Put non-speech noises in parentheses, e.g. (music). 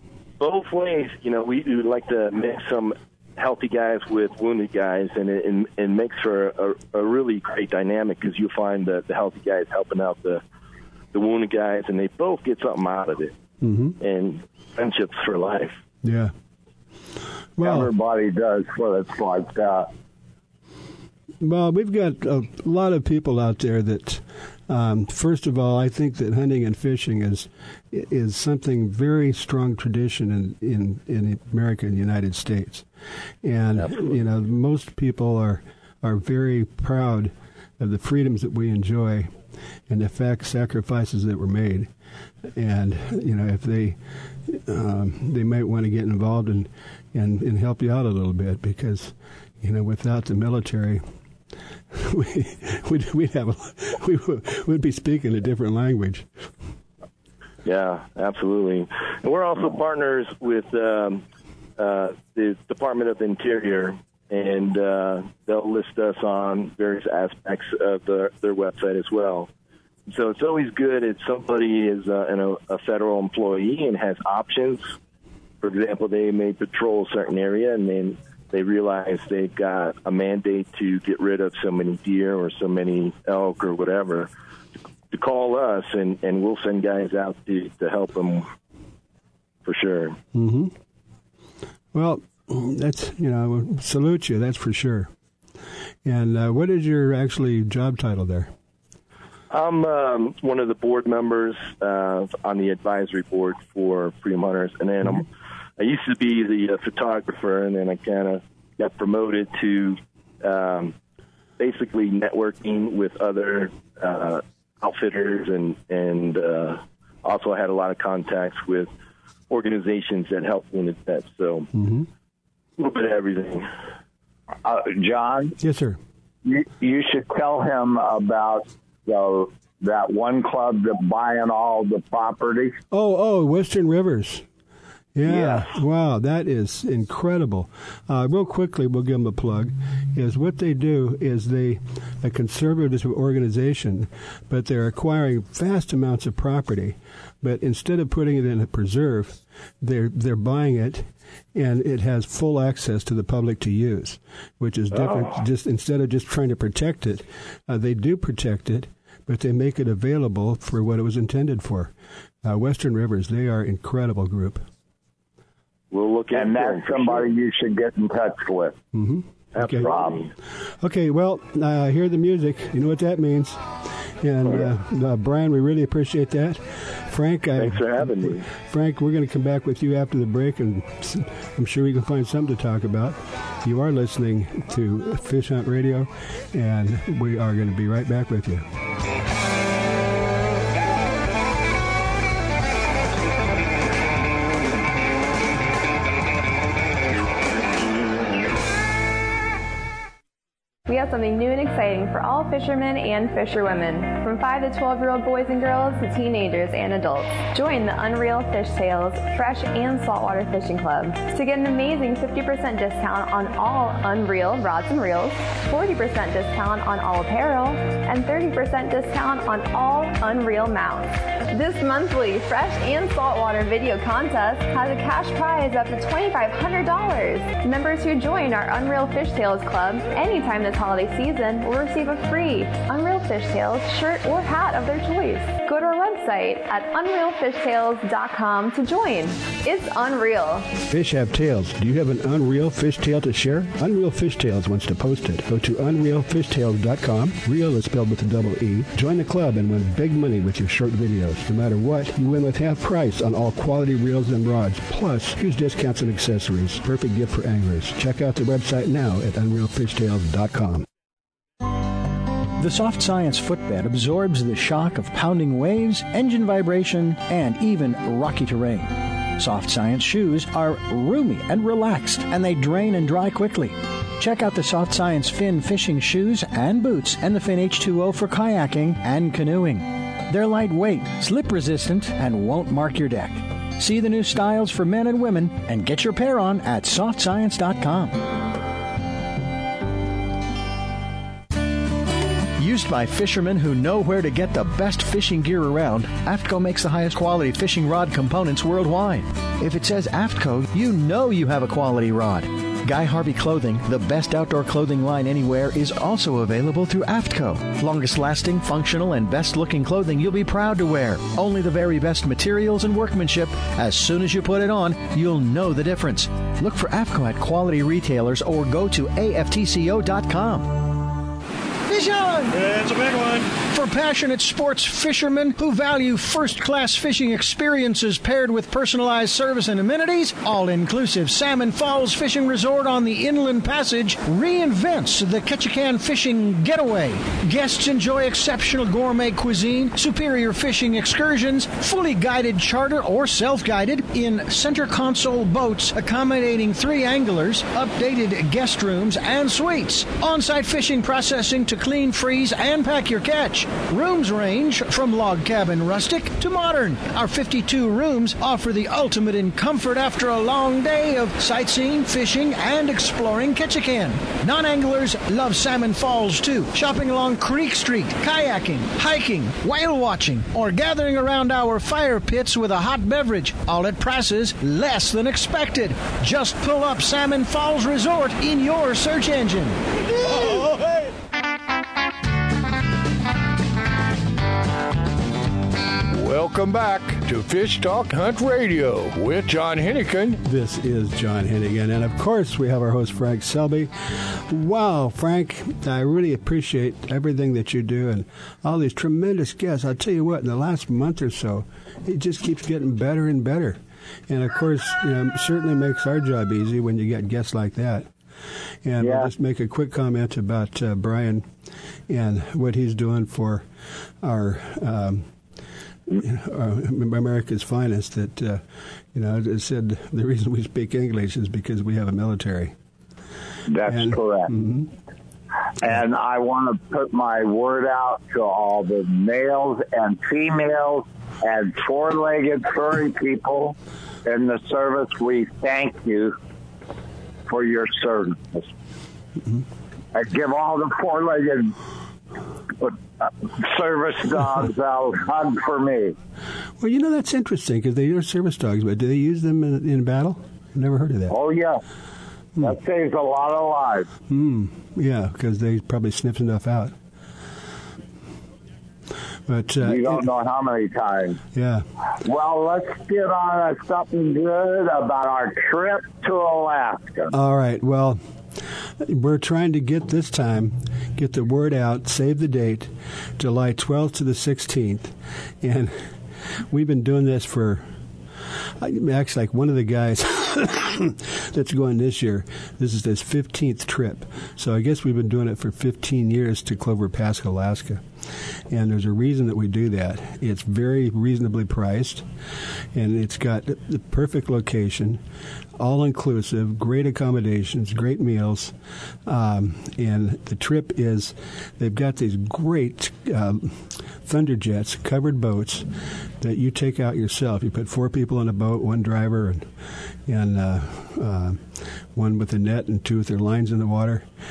both ways, you know, we, we like to mix some healthy guys with wounded guys, and it, and, and makes for a, a really great dynamic because you'll find the, the healthy guys helping out the the wounded guys, and they both get something out of it, Mm-hmm. and friendships for life. Yeah. Well, Everybody does what it's like that. Well, we've got a lot of people out there that, um, first of all, I think that hunting and fishing is is something very strong tradition in in, in America and the United States, and you know most people are are very proud of the freedoms that we enjoy and the fact sacrifices that were made, and you know if they um, they might want to get involved and, and and help you out a little bit because you know without the military (laughs) we we'd, we'd have a, (laughs) we would be speaking a different language. Yeah, absolutely. And we're also partners with um, uh, the Department of Interior, and uh, they'll list us on various aspects of the, their website as well. So it's always good if somebody is uh, an, a federal employee and has options. For example, they may patrol a certain area and then they realize they've got a mandate to get rid of so many deer or so many elk or whatever to call us and, and we'll send guys out to, to help them for sure. hmm Well, that's you know salute you. That's for sure. And uh, what is your actually job title there? I'm um, one of the board members uh, on the advisory board for Freedom Hunters, and then I'm, I used to be the uh, photographer, and then I kind of got promoted to um, basically networking with other uh, outfitters and and uh, also had a lot of contacts with organizations that help wounded vets. So Mm-hmm. a little bit of everything. Uh, John, Yes, sir. you, you should tell him about the that one club that buying all the property. Oh, oh, Western Rivers. Yeah. Yes. Wow, that is incredible. Uh, real quickly, we'll give them a plug. Is what they do is they a conservative organization, but they're acquiring vast amounts of property. But instead of putting it in a preserve, they're they're buying it, and it has full access to the public to use, which is different. Oh. Just instead of just trying to protect it, uh, they do protect it, but they make it available for what it was intended for. Uh, Western Rivers, they are incredible group. We'll look and into that's it for somebody you should get in touch with. Mm-hmm. Okay. Rob. Okay. Well, uh, hear the music. You know what that means. And uh, uh, Brian, we really appreciate that. Frank, I, Thanks for having me. Frank, we're going to come back with you after the break, and I'm sure we can find something to talk about. You are listening to Fish Hunt Radio, and we are going to be right back with you. Something new and exciting for all fishermen and fisherwomen, from 5 to 12 year old boys and girls to teenagers and adults. Join the Unreal Fish Tales Fresh and Saltwater Fishing Club to get an amazing 50% discount on all Unreal rods and reels, 40% discount on all apparel, and 30% discount on all Unreal mounts. This monthly fresh and saltwater video contest has a cash prize up to $2,500. Members who join our Unreal Fish Tales Club anytime this holiday season will receive a free Unreal Fish Tales shirt or hat of their choice. Go to our website at unrealfishtales.com to join. It's unreal. Fish have tails. Do you have an unreal fish tail to share? Unreal Fish Tales wants to post it. Go to unrealfishtales.com. Real is spelled with a double E. Join the club and win big money with your short videos. No matter what, you win with half price on all quality reels and rods. Plus, huge discounts and accessories. Perfect gift for anglers. Check out the website now at unrealfishtales.com. The Soft Science footbed absorbs the shock of pounding waves, engine vibration, and even rocky terrain. Soft Science shoes are roomy and relaxed, and they drain and dry quickly. Check out the Soft Science Fin fishing shoes and boots and the Fin H2O for kayaking and canoeing. They're lightweight, slip resistant, and won't mark your deck. See the new styles for men and women and get your pair on at softscience.com. Used by fishermen who know where to get the best fishing gear around, AFTCO makes the highest quality fishing rod components worldwide. If it says AFTCO, you know you have a quality rod. Guy Harvey Clothing, the best outdoor clothing line anywhere, is also available through AFTCO. Longest lasting, functional, and best looking clothing you'll be proud to wear. Only the very best materials and workmanship. As soon as you put it on, you'll know the difference. Look for AFTCO at quality retailers or go to aftco.com. It's a big one. For passionate sports fishermen who value first class fishing experiences paired with personalized service and amenities, all inclusive Salmon Falls Fishing Resort on the Inland Passage reinvents the Ketchikan fishing getaway. Guests enjoy exceptional gourmet cuisine, superior fishing excursions, fully guided charter or self guided in center console boats accommodating three anglers, updated guest rooms and suites, on site fishing processing to clean, freeze, and pack your catch. Rooms range from log cabin rustic to modern. Our 52 rooms offer the ultimate in comfort after a long day of sightseeing, fishing, and exploring Ketchikan. Non anglers love Salmon Falls too, shopping along Creek Street, kayaking, hiking, whale watching, or gathering around our fire pits with a hot beverage, all at prices less than expected. Just pull up Salmon Falls Resort in your search engine. Welcome back to Fish Talk Hunt Radio with John Hennigan. This is John Hennigan, and of course, we have our host Frank Selby. Wow, Frank, I really appreciate everything that you do and all these tremendous guests. I'll tell you what, in the last month or so, it just keeps getting better and better. And of course, you know, certainly makes our job easy when you get guests like that. And we'll just make a quick comment about uh, Brian and what he's doing for our. Um, uh, America's finest. That uh, you know, it said the reason we speak English is because we have a military. That's And- correct. Mhm. And I want to put my word out to all the males and females and four-legged furry people in the service. We thank you for your service. I give all the four-legged uh, service dogs a hug for me. Well, you know that's interesting because they are service dogs, but do they use them in, in battle? I've never heard of that. Oh yeah, that saves a lot of lives. Hmm. Yeah, because they probably sniff enough out. But uh, you don't know how many times. yeah, Well, let's get on to something good about our trip to Alaska. All right. Well, we're trying to get this time, get the word out, save the date, July 12th to the 16th. And we've been doing this for, I- actually, like one of the guys (coughs) that's going this year, this is his 15th trip. So I guess we've been doing it for 15 years to Clover Pass, Alaska. And there's a reason that we do that. It's very reasonably priced, and it's got the perfect location, all inclusive, great accommodations, great meals. Um, and the trip is, they've got these great um, Thunderjets, covered boats that you take out yourself. You put four people in a boat, one driver, and, and uh, uh, one with a net and two with their lines in the water.